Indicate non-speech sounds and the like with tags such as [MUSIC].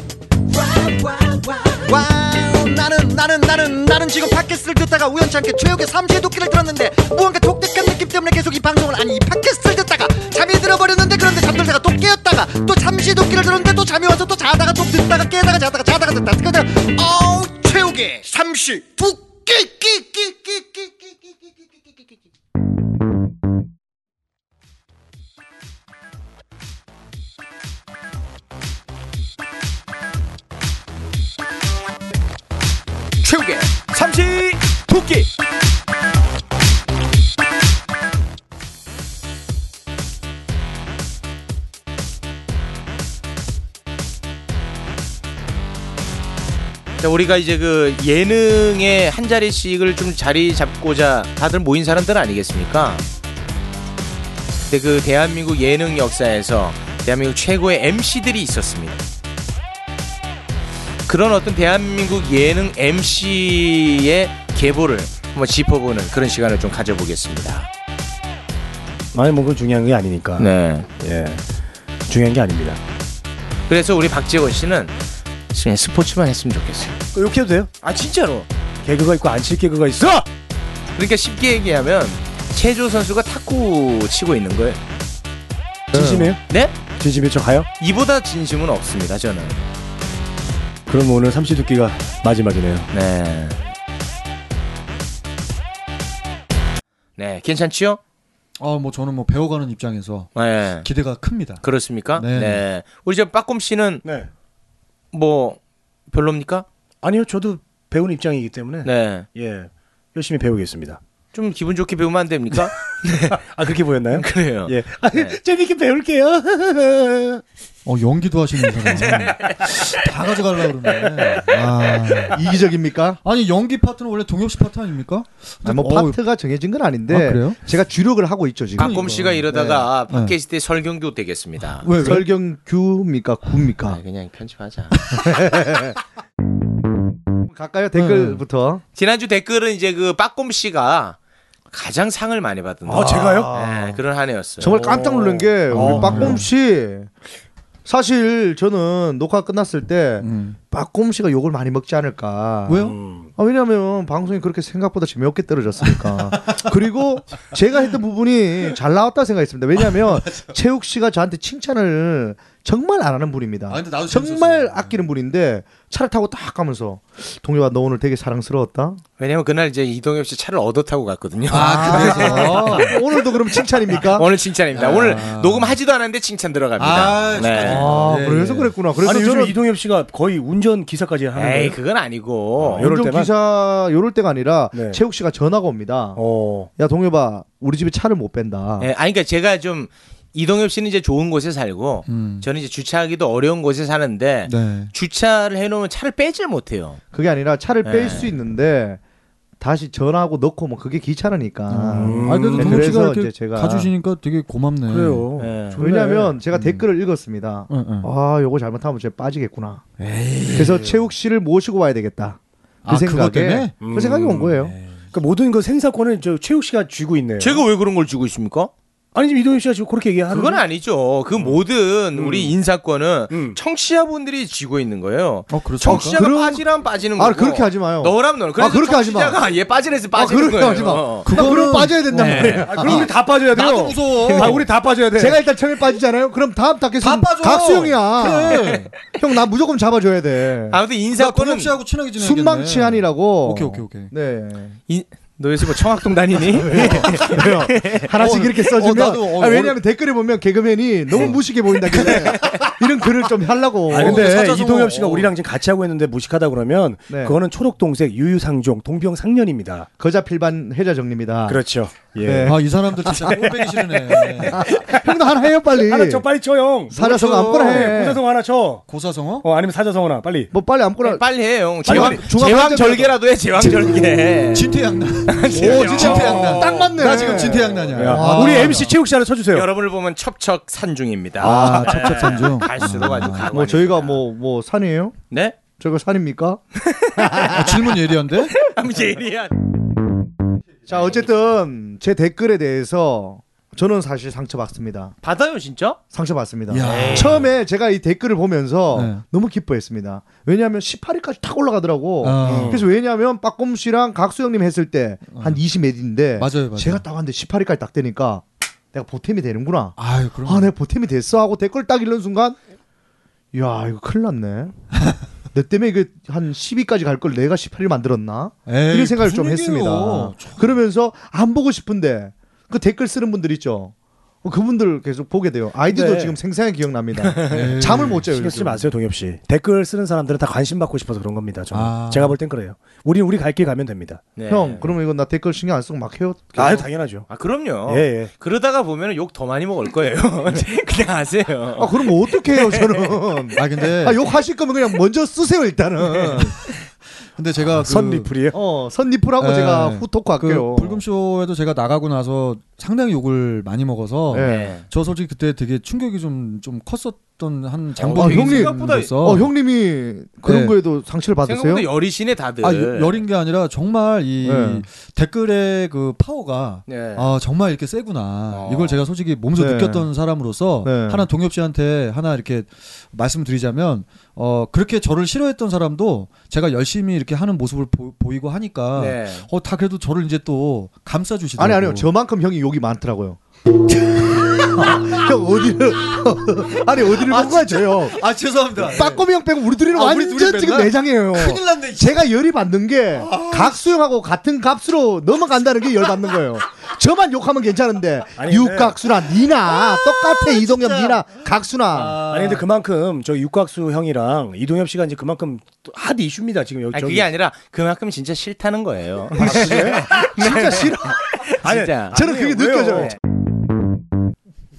와우 나는 나는 나는 나는 지금 팟캐스트를 듣다가 우연찮게 최욱의 삼시의 도끼를 들었는데 무언가 독특한 느낌 때문에 계속 이 방송을 아니 이 팟캐스트를 듣다가 잠이 들어버렸는데 그런데 잠들다가 또 깨었다가 또 삼시의 도끼를 들었는데 또 잠이 와서 또 자다가 또 듣다가 깨다가 자다가 자다가 듣다 그냥 어우 최욱의 삼시 도끼 끼끼끼끼끼끼끼끼끼끼끼끼끼끼 최욱의 삼시 두끼 자, 우리가 이제 그 예능의 한 자리씩을 좀 자리 잡고자 다들 모인 사람들 아니겠습니까? 근데 그 대한민국 예능 역사에서 대한민국 최고의 MC들이 있었습니다. 그런 어떤 대한민국 예능 MC의 계보를 한번 짚어보는 그런 시간을 좀 가져보겠습니다. 아니 뭐 그건 중요한 게 아니니까 네. 예 중요한 게 아닙니다 그래서 우리 박재원 씨는 그냥 스포츠만 했으면 좋겠어요. 그거 욕해도 돼요? 아 진짜로. 개그가 있고 안 칠 개그가 있어 그러니까 쉽게 얘기하면 최조 선수가 탁구 치고 있는 거예요. 진심이에요? 네? 진심일 척 가요? 이보다 진심은 없습니다. 저는. 그럼 오늘 삼시두끼가 마지막이네요 네. 네, 괜찮지요? 아, 뭐 저는 뭐 배워가는 입장에서 네. 기대가 큽니다. 그렇습니까? 네. 우리 저 빠꼼 씨는 네 뭐 별로입니까? 아니요 저도 배우는 입장이기 때문에 네. 예 열심히 배우겠습니다 좀 기분 좋게 배우면 안 됩니까? 아 그렇게 보였나요? 그래요. 예 아, 그렇죠. 네. [LAUGHS] 재밌게 배울게요 어, 연기도 하시는 [LAUGHS] 사람. 네. 다 가져가려고 그러네. 아. 이기적입니까? 아니, 연기 파트는 원래 동엽 씨 파트 아닙니까? 아니, 뭐 어우, 파트가 정해진 건 아닌데 아, 그래요? 제가 주력을 하고 있죠 지금. 박곰 씨가 이러다가 팟캐스트에 설경교 되겠습니다. 왜, 네. 왜? 설경규입니까? 구입니까? 아, 그냥 편집하자. [LAUGHS] 갈까요? 댓글부터. 지난주 댓글은 이제 그 빠꼼 씨가 가장 상을 많이 받은 아 제가요? 네, 그런 한 해였어요. 정말 깜짝 놀란 게 아, 네. 우리 박곰 씨 사실 저는 녹화 끝났을 때 음. 박곰 씨가 욕을 많이 먹지 않을까. 왜요? 음. 아, 왜냐하면 방송이 그렇게 생각보다 재미없게 떨어졌으니까. 그리고 제가 했던 부분이 잘 나왔다 생각했습니다. 왜냐하면 채욱 씨가 저한테 칭찬을 정말 안 하는 분입니다. 아, 근데 나도 정말 재밌었어. 아끼는 분인데 차를 타고 딱 가면서 동료가 너 오늘 되게 사랑스러웠다. 왜냐면 그날 이제 이동엽 씨 차를 얻어 타고 갔거든요. 아, 오늘도 그럼 칭찬입니까? 오늘 칭찬입니다. 오늘 녹음하지도 않았는데 칭찬 들어갑니다. 아, 네. 아, 예, 그래서 예. 그랬구나. 그래서 아니 요즘 저는 이동엽 씨가 거의 운전 기사까지 하는 에이, 거예요? 그건 아니고. 아, 요럴 때만? 기사 요럴 때가 아니라 네. 채욱 씨가 전화가 옵니다. 어 야 동엽아 우리 집에 차를 못 뺀다. 예, 아니, 그러니까 제가 좀 이동엽 씨는 이제 좋은 곳에 살고 음. 저는 이제 주차하기도 어려운 곳에 사는데 네. 주차를 해놓으면 차를 빼질 못해요. 그게 아니라 차를 네. 뺄 수 있는데 다시 전화하고 넣고 뭐 그게 귀찮으니까. 아, 그래도 네, 동엽 씨가 그래서 이렇게 이제 제가- 가주시니까 되게 고맙네. 그래요 네. 좋네. 왜냐하면 제가 댓글을 읽었습니다. 응, 응. 아 요거 잘못하면 제가 빠지겠구나. 그래서 채욱 씨를 모시고 와야 되겠다. 그 아, 그거 생각에 때문에? 음. 그 생각이 온 거예요. 그러니까 모든 그 생사권을 저 최욱 씨가 쥐고 있네요 제가 왜 그런 걸 주고 있습니까? 아니 지금 이동엽 씨가 지금 그렇게 얘기하는 그건 아니죠. 음. 그 모든 우리 인사권은 음. 청취자분들이 쥐고 있는 거예요. 어, 그렇습니까? 청취자가 빠지라면 빠지는 거고. 아 그렇게 하지 마요. 너라면 너라. 그래서 아, 그렇게 하지 마. 청취자가 얘 빠지는지 아 빠지는 그렇게 거예요. 하지 마. 어. 그거럼 그거는- 빠져야 된단 말이야. 아, 그럼 우리 다 빠져야 돼요 나도 무서워. 아 우리 다 빠져야 돼 제가 일단 처음에 빠지잖아요. 그럼 다음 다 계속 다 빠져. 각수형이야. 형 나 무조건 잡아줘야 돼. 아무튼 나 동엽 인사권은 씨하고 친하게 지내야겠네. 순망치안이라고. 오케이, 오케이, 오케이. 네. 인... 너 요새 뭐 청학동 다니니? 왜요? 하나씩 이렇게 써주면 어, 나도, 어, 아, 왜냐면 댓글에 보면 개그맨이 너무 무식해 보인다길래 이런 글을 좀 하려고. 아 어, 근데 찾아서 이동엽 씨가 어. 우리랑 지금 같이 하고 있는데 무식하다 그러면 네. 그거는 초록동색 유유상종 동병상련입니다. 거자필반 혜자 정리입니다. 그렇죠. 예. 네. 아, 아, 이 사람들 진짜 꼴 빼기 싫으네. 형도 하나 해요 빨리. 하나 쳐 빨리 쳐 형. 사자성 그렇죠. 아무거나 해. 네, 고사성 하나 쳐. [LAUGHS] 고사성어? 어 아니면 사자성 하나 빨리. 뭐 빨리 아무거나. 네, 빨리 해, 형. 빨리 제왕, 빨리. 중앙 제왕 판정이라도. 절개라도 해, 제왕 절개. 네. 아, 진퇴양난. 오, 어. 진퇴양난. 딱 맞네. 나 지금 진퇴양난이야. 야. 아, 우리 MC 최욱 씨 하나 쳐주세요. 여러분을 보면 첩첩 산중입니다. 아, 첩첩산중. 갈수록 아주 가고. 뭐 저희가 뭐 뭐 산이에요? 네? 저거 산입니까? 아, 질문 예리한데? 예리한. 자 어쨌든 제 댓글에 대해서 저는 사실 상처받습니다. 받아요 진짜? 상처받습니다. 야. 처음에 제가 이 댓글을 보면서 네. 너무 기뻐했습니다. 왜냐하면 18위까지 탁 올라가더라고. 아. 그래서 왜냐하면 빠꼼 씨랑 각수 형님 했을 때 한 20몇인데 맞아요, 맞아요. 제가 딱 왔는데 18위까지 딱 되니까 내가 보탬이 되는구나. 아유, 그럼. 아, 내가 보탬이 됐어 하고 댓글 딱 읽는 순간, 야 이거 큰일 [LAUGHS] 났네. 내 때문에 이게 한 10위까지 갈 걸 내가 18위 만들었나? 에이, 이런 생각을 좀 무슨 했습니다. 얘기예요? 그러면서 안 보고 싶은데 그 댓글 쓰는 분들 있죠. 어, 그분들 계속 보게 돼요. 아이디도 근데- 지금 생생하게 [LAUGHS] 기억납니다. 잠을 못 자요. 네. 신경 쓰지 요즘. 마세요, 동엽 씨. 댓글 쓰는 사람들은 다 관심 받고 싶어서 그런 겁니다. 저는. 아. 제가 볼 땐 그래요. 우린 우리 갈 길 가면 됩니다. 네. 형, 그러면 이거 나 댓글 신경 안 쓰고 막 해요. 아, 당연하죠. 아 그럼요. 예, 예. 그러다가 보면은 욕 더 많이 먹을 거예요. [LAUGHS] 그냥 아세요. 아, 그럼 어떻게 [LAUGHS] 해요, 저는? 네. 아, 근데 아, 욕하실 거면 그냥 먼저 쓰세요, 일단은. 근데 제가 그- 선 리플이에요. [LAUGHS] 어, 선니프라고 예. 제가 후토크 할게요. 그 불금쇼에도 제가 나가고 나서 상당히 욕을 많이 먹어서 네. 예. 네. 저 솔직히 그때 되게 충격이 좀, 좀 컸었던 한 아, 장보기 형님. 생각보다 어, 형님이 그런 네. 거에도 상처를 받으세요? 생각보다 여리시네 다들. 아, 여- 여린 게 아니라 정말 이 네. 댓글의 그 파워가 네. 아 정말 이렇게 세구나 어. 이걸 제가 솔직히 몸소 네. 느꼈던 사람으로서 네. 하나 동엽 씨한테 하나 이렇게 말씀드리자면 어 그렇게 저를 싫어했던 사람도 제가 열심히 이렇게 하는 모습을 보, 이고 하니까 네. 어 다 그래도 저를 이제 또 감싸 주시더라고 아니 아니요 저만큼 형이 욕이 많더라고요. [LAUGHS] 형 어디를 [LAUGHS] 아니 어디를 본 거야 저요. 아 죄송합니다 빠꼬미 형 빼고 우리 둘이는 아, 우리 완전 둘이 지금 뺐나? 매장이에요. 났네 제가 열이 받는 게 각수 형하고 같은 값으로 넘어간다는 게 열 받는 거예요. 저만 욕하면 괜찮은데 아니, 근데- 육각수나 니나 똑같아 이동엽 니나 각수나 아니 근데 그만큼 저 육각수 형이랑 이동엽 씨가 이제 그만큼 또핫 이슈입니다 지금 여기 아니, 저기. 그게 아니라 그만큼 진짜 싫다는 거예요. [LAUGHS] 진짜 싫어. 아니, 진짜. 저는 아니에요, 그게 왜요? 느껴져요.